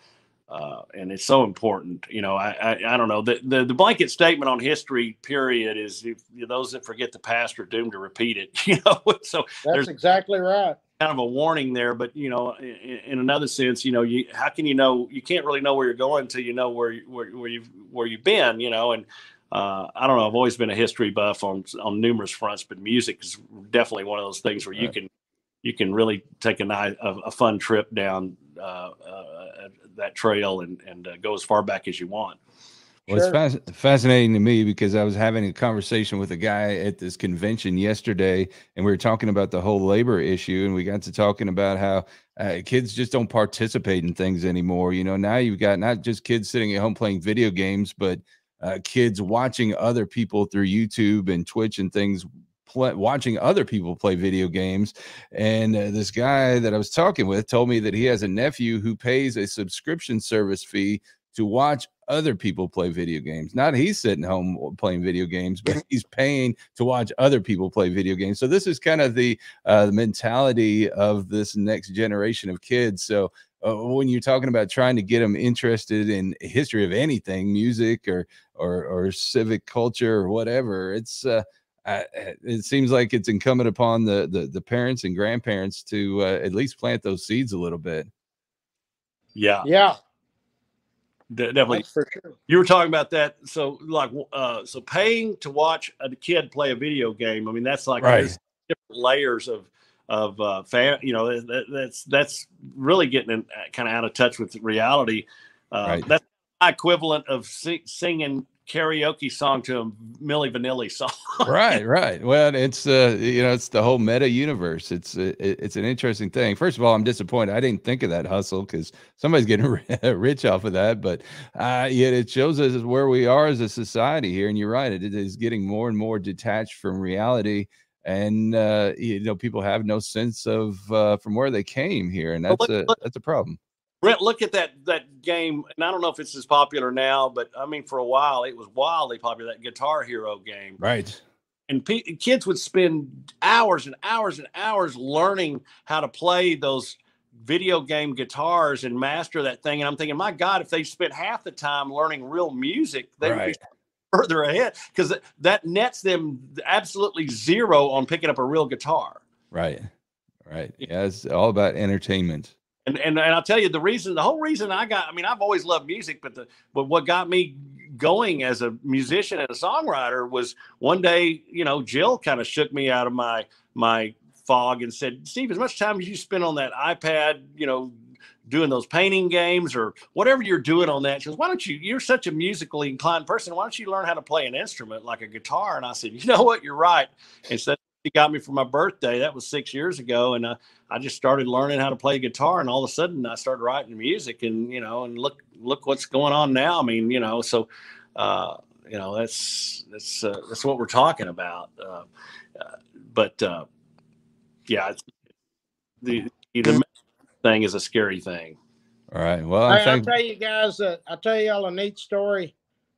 uh, and it's so important. You know, I I, I don't know the, the the blanket statement on history period is if those that forget the past are doomed to repeat it. You know, so That's exactly right. kind of a warning there. But you know, in, in another sense, you know, you how can you know you can't really know where you're going until you know where you, where where you've where you've been. You know, and uh, I don't know. I've always been a history buff on on numerous fronts, but music is definitely one of those things where you can you can really take a nice a, a fun trip down uh, uh, that trail and and uh, go as far back as you want. Well, it's fasc- fascinating to me because I was having a conversation with a guy at this convention yesterday, and we were talking about the whole labor issue, and we got to talking about how uh, kids just don't participate in things anymore. You know, now you've got not just kids sitting at home playing video games, but uh, kids watching other people through YouTube and Twitch and things. Play, watching other people play video games and uh, this guy that i was talking with told me that he has a nephew who pays a subscription service fee to watch other people play video games. Not he's sitting home playing video games, but he's paying to watch other people play video games. So this is kind of the uh, the mentality of this next generation of kids. So uh, when you're talking about trying to get them interested in history of anything, music or or or civic culture or whatever, it's uh, uh, it seems like it's incumbent upon the the, the parents and grandparents to uh, at least plant those seeds a little bit. Yeah, Yeah. De- definitely. That's for sure. You were talking about that. So like, uh, so paying to watch a kid play a video game. I mean, that's like Right. different layers of of uh, fan. You know, that, that's that's really getting in, kind of out of touch with reality. Uh, Right. That's my equivalent of si- singing karaoke song to a Milli Vanilli song. right right well it's uh you know it's the whole meta universe it's uh, it, it's an interesting thing first of all i'm disappointed i didn't think of that hustle because somebody's getting rich off of that but uh yet it shows us where we are as a society here and you're right it is getting more and more detached from reality and uh you know people have no sense of uh from where they came here and that's look- a that's a problem Brent, look at that that game, and I don't know if it's as popular now, but I mean, for a while it was wildly popular. That Guitar Hero game, right and pe- kids would spend hours and hours and hours learning how to play those video game guitars and master that thing. And I'm thinking, my God, if they spent half the time learning real music, they would right be further ahead because that nets them absolutely zero on picking up a real guitar. right right. Yeah. It's all about entertainment. And, and and I'll tell you the reason, the whole reason I got, I mean, I've always loved music, but the but what got me going as a musician and a songwriter was one day, you know, Jill kind of shook me out of my my fog and said, Steve, as much time as you spend on that iPad, you know, doing those painting games or whatever you're doing on that, she goes, why don't you, you're such a musically inclined person. Why don't you learn how to play an instrument like a guitar? And I said, you know what, you're right. And so she got me for my birthday. That was six years ago. And uh, I just started learning how to play guitar, and all of a sudden I started writing music, and you know, and look look what's going on now. I mean, you know, so uh, you know that's that's uh, that's what we're talking about. Uh, uh, but uh, yeah, the the thing is a scary thing. all right well Hey, i I'll tell you guys that I'll tell you all a neat story.